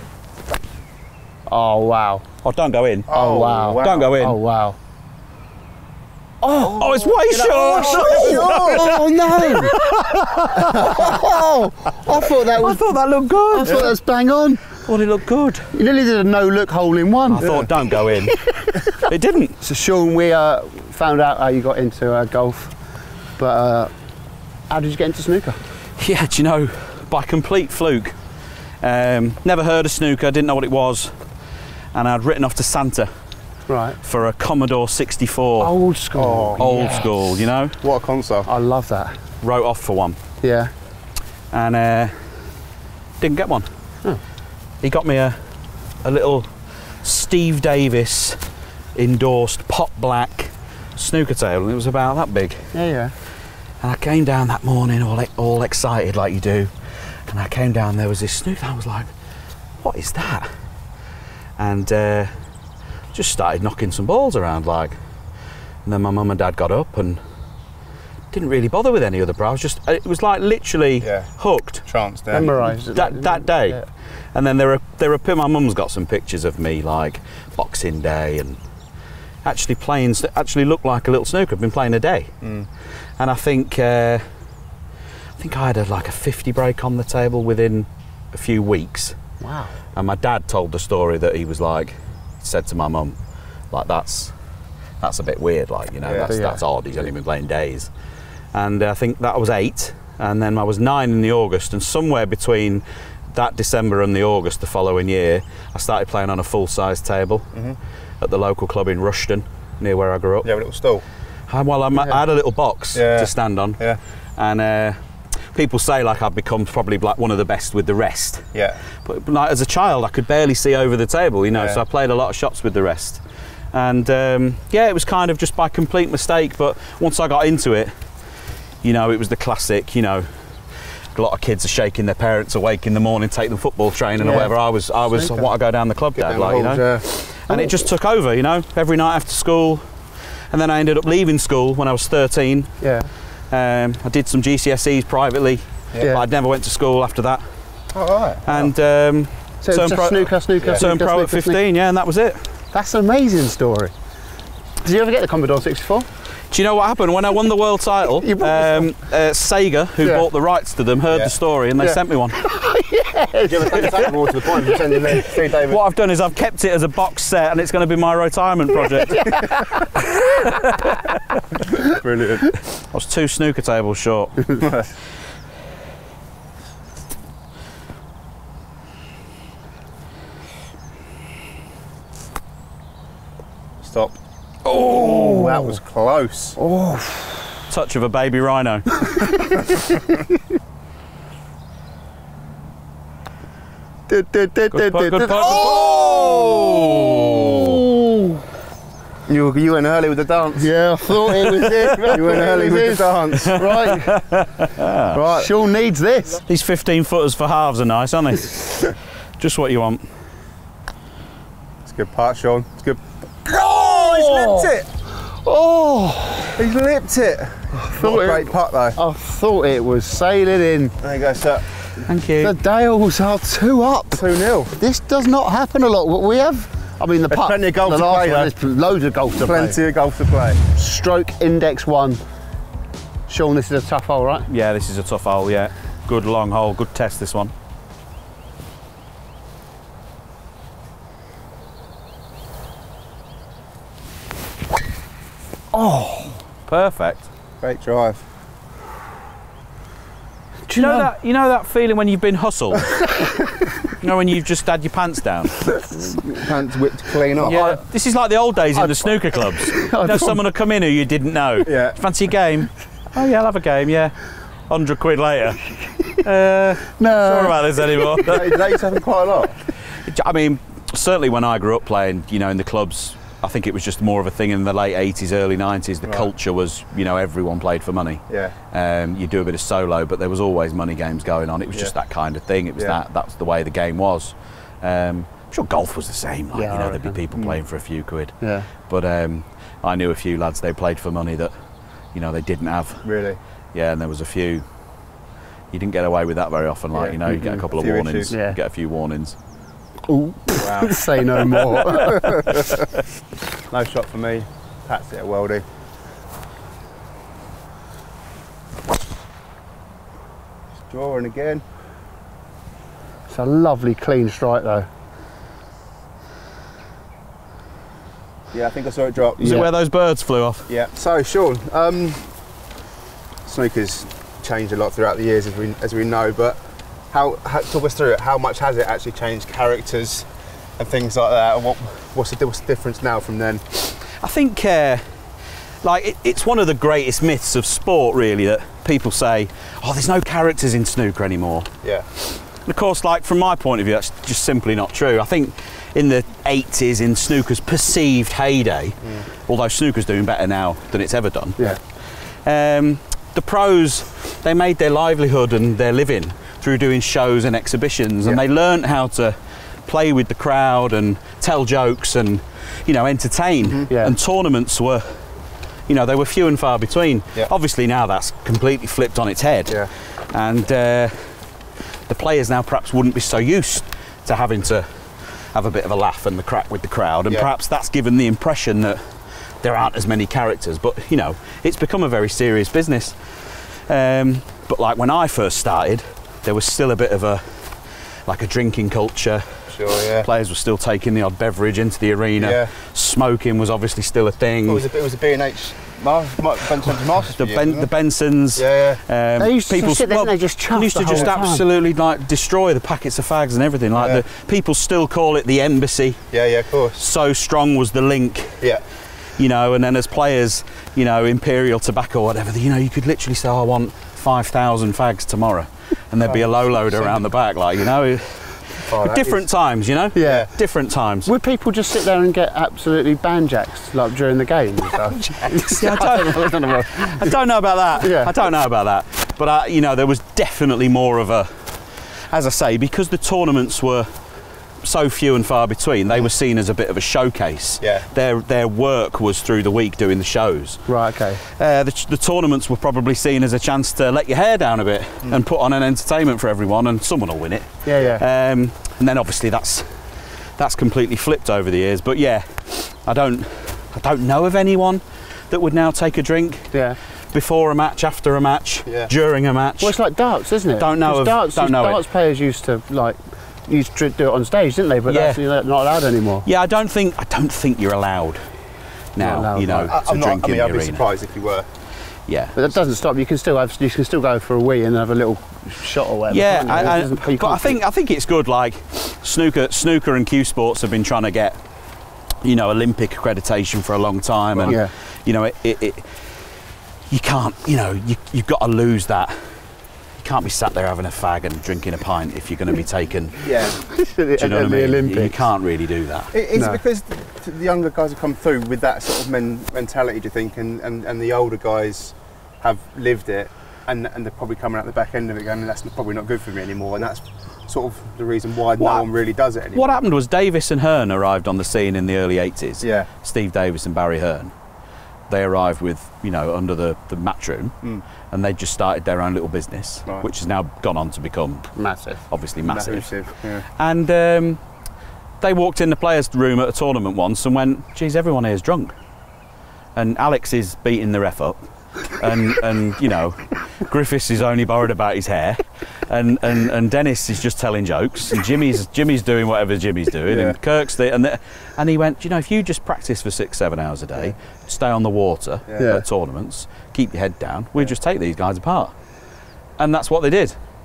Oh, wow. Oh, don't go in. Oh, oh wow. Don't go in. Oh, wow. Oh, oh, it's way short. Oh, oh, no. oh, I thought that I thought that looked good. I good. thought that was bang on. Thought it looked good. You nearly did a no-look hole in one. I thought, don't go in. it didn't. So Shaun, we uh, found out how you got into uh, golf, but uh, how did you get into snooker? Yeah, do you know, by complete fluke. Um, never heard of snooker, didn't know what it was, and I'd written off to Santa Right. for a Commodore 64, Old school. Oh, old school, you know. What a console. I love that. Wrote off for one, Yeah. and uh, didn't get one. He got me a, a little Steve Davis endorsed pot black snooker table, and it was about that big. Yeah, yeah. And I came down that morning all, all excited like you do. And I came down, there was this snooker. I was like, what is that? And uh, just started knocking some balls around like. And then my mum and dad got up and didn't really bother with any other bro. I was just, it was like literally Yeah. hooked Chance down. Memorised it. that, that day. Yeah. And then there are there are my mum's got some pictures of me like Boxing Day and actually playing actually looked like a little snooker. I've been playing a day, Mm. and I think uh, I think I had a, like a 50 break on the table within a few weeks. Wow. And my dad told the story that he was like said to my mum, like that's that's a bit weird, like you know Yeah. that's Yeah. that's odd. He's only been playing days, and uh, I think that was eight, and then I was nine in the August, and somewhere between that December and the August the following year, I started playing on a full size table at the local club in Rushden, near where I grew up. Yeah, a little stall. I- Well, I'm, I had a little box Yeah. to stand on, Yeah. and uh, people say like I've become probably like one of the best with the rest. Yeah. But like, as a child, I could barely see over the table, you know, Yeah. so I played a lot of shots with the rest. And um, yeah, it was kind of just by complete mistake. But once I got into it, you know, it was the classic, you know, a lot of kids are shaking their parents awake in the morning, take them football training or whatever. I was, I was, Snooker. what I go down the club, dad, like, you know. And it just took over, you know, every night after school. And then I ended up leaving school when I was 13. Yeah. Um, I did some GCSEs privately. Yeah. But I never went to school after that. yeah. All right. And um, So Turn it's just pro- snooker, snooker, Yeah. snooker, turned pro at snooker, 15, yeah, and that was it. That's an amazing story. Did you ever get the Commodore 64? Do you know what happened when I won the world title? Um, uh, Sega, who Yeah. bought the rights to them, heard Yeah. the story and they Yeah. sent me one. Did you ever take the tackle ball to the point of sending me three David? what I've done is I've kept it as a box set, and it's going to be my retirement project. Brilliant. I was two snooker tables short. Stop. Oh, that was close. Oh, Touch of a baby rhino. Good, good, good, Good putt, good putt. Oh! You, you went early with the dance. Yeah, I thought it was it. You went early with the dance. Right. right. Shaun needs this. These 15 footers for halves are nice, aren't they? Just what you want. It's a good part, Shaun. It's good. Oh, he's lipped it. Oh, He's lipped it. thought What a it- great putt, though. I thought it was sailing in. There you go, sir. Thank you. The you. Dales are two up. 2 0. This does not happen a lot. What we have, I mean, the putt, plenty of golf the to last play, one, though. there's loads of golf to Plenty of golf to play. play. Stroke index one. Shaun, this is a tough hole, right? Yeah, this is a tough hole, yeah. Good long hole, good test this one. Perfect. Great drive. Do you know that? You know that feeling when you've been hustled. you know when you've just had your pants down. Pants whipped clean off. Yeah, this is like the old days in the snooker clubs. You know, someone would come in who you didn't know. Yeah. Fancy a game? Oh yeah, I'll have a game. Yeah. Hundred quid later. Uh, No. sorry about this anymore. That, that used to happen quite a lot. I mean, certainly when I grew up playing, you know, in the clubs, I think it was just more of a thing in the late 80s, early 90s. The Right. culture was, you know, everyone played for money. Yeah. Um, you do a bit of solo, but there was always money games going on. It was just that kind of thing. It was Yeah. that. That's the way the game was. Um, I'm sure golf was the same. Like, Yeah, you know, there'd be people playing for a few quid. Yeah. But um, I knew a few lads they played for money that, you know, they didn't have. Really. Yeah, and there was a few. You didn't get away with that very often. Like Yeah. you know, you get a couple A of warnings. issues. Yeah. Get a few warnings. Ooh. Wow. Say no more. no shot for me. Pats it a worldie. Drawing again. it's a lovely clean strike though. Yeah, I think I saw it drop. Is Yeah. it where those birds flew off? Yeah. So, Shaun, um, snooker's changed a lot throughout the years, as we as we know. But how, how talk us through it? How much has it actually changed characters and things like that? And what what's the, what's the difference now from then? I think, uh, like, it, it's one of the greatest myths of sport, really, that people say, "Oh, there's no characters in snooker anymore." Yeah. And of course, like from my point of view, that's just simply not true. I think in the 80s, in snooker's perceived heyday, although snooker's doing better now than it's ever done, Yeah. um, the pros they made their livelihood and their living through doing shows and exhibitions, and Yeah. they learned how to play with the crowd and tell jokes and you know entertain. Yeah. And tournaments were, you know, they were few and far between. Yeah. Obviously now that's completely flipped on its head, Yeah. and uh, the players now perhaps wouldn't be so used to having to have a bit of a laugh and the crack with the crowd, and perhaps that's given the impression that there aren't as many characters. But you know, it's become a very serious business. Um, but like when I first started, there was still a bit of a like a drinking culture. Sure. Yeah. Players were still taking the odd beverage into the arena. Yeah. Smoking was obviously still a thing. It was a it was a B and H. Mar- Mar- Benson Masters. the, for you, ben, the? Bensons. Yeah. Yeah. Um, They used to people sit there and they just chuff used the to just whole time. absolutely like destroy the packets of fags and everything. Like Yeah. the people still call it the embassy. Yeah. Yeah. Of course. So strong was the link, Yeah. you know. And then as players, you know, Imperial Tobacco or whatever, you know, you could literally say, oh, "I want five thousand fags tomorrow," and there'd be a low load around the back, like you know, Oh, different is- times, you know. Yeah. different times. Would people just sit there and get absolutely banjaxed like during the game? Yeah, I don't- I don't know. I don't know about that. Yeah. I don't know about that. But uh, you know, there was definitely more of a, as I say, because the tournaments were so few and far between. They were seen as a bit of a showcase. Yeah. Their their work was through the week doing the shows. Right. Okay. Uh, the, the tournaments were probably seen as a chance to let your hair down a bit and put on an entertainment for everyone, and someone will win it. Yeah. Yeah. Um, and then obviously that's that's completely flipped over the years. But yeah, I don't I don't know of anyone that would now take a drink yeah. before a match, after a match, Yeah. during a match. Well, it's like darts, isn't it? Don't know. of- darts. don't know it. darts players used to like used to do it on stage, didn't they? But Yeah. that's you know, not allowed anymore. yeah, I don't think I don't think you're allowed now. allowed, you know, right. to I, I'm not. drink I mean, in I'd the be arena. surprised if you were. Yeah. But that doesn't stop. You can still have. You can still go for a wee and have a little shot or whatever. Yeah. I, I, but I think I think it's good. Like snooker, snooker and cue sports have been trying to get, you know, Olympic accreditation for a long time, and Yeah. you know, it, it, it you can't, you know, you, you've got to lose that. You can't be sat there having a fag and drinking a pint if you're going to be taken. Yeah. Do you know what I mean? You- You can't really do that. Is No. because the the younger guys have come through with that sort of men- mentality, do you think, and, and, and the older guys have lived it, and, and they're probably coming out the back end of it going, that's probably not good for me anymore, and that's sort of the reason why What- no one really does it anymore. What happened was Davis and Hearn arrived on the scene in the early 80s. Yeah. Steve Davis and Barry Hearn. They arrived with, you know, under the, the matchroom Mm. and they just started their own little business, Right. which has now gone on to become massive. obviously massive. Massive, yeah. And um, they walked in the players' room at a tournament once and went, geez, everyone here's drunk. And Alex is beating the ref up. And, and you know, Griffiths is only borrowed about his hair. And, and and Dennis is just telling jokes, and Jimmy's Jimmy's doing whatever Jimmy's doing, Yeah. and Kirk's the and the, and he went, you know, if you just practice for six seven hours a day, stay on the water Yeah. at tournaments, keep your head down, we'd just take these guys apart." And that's what they did.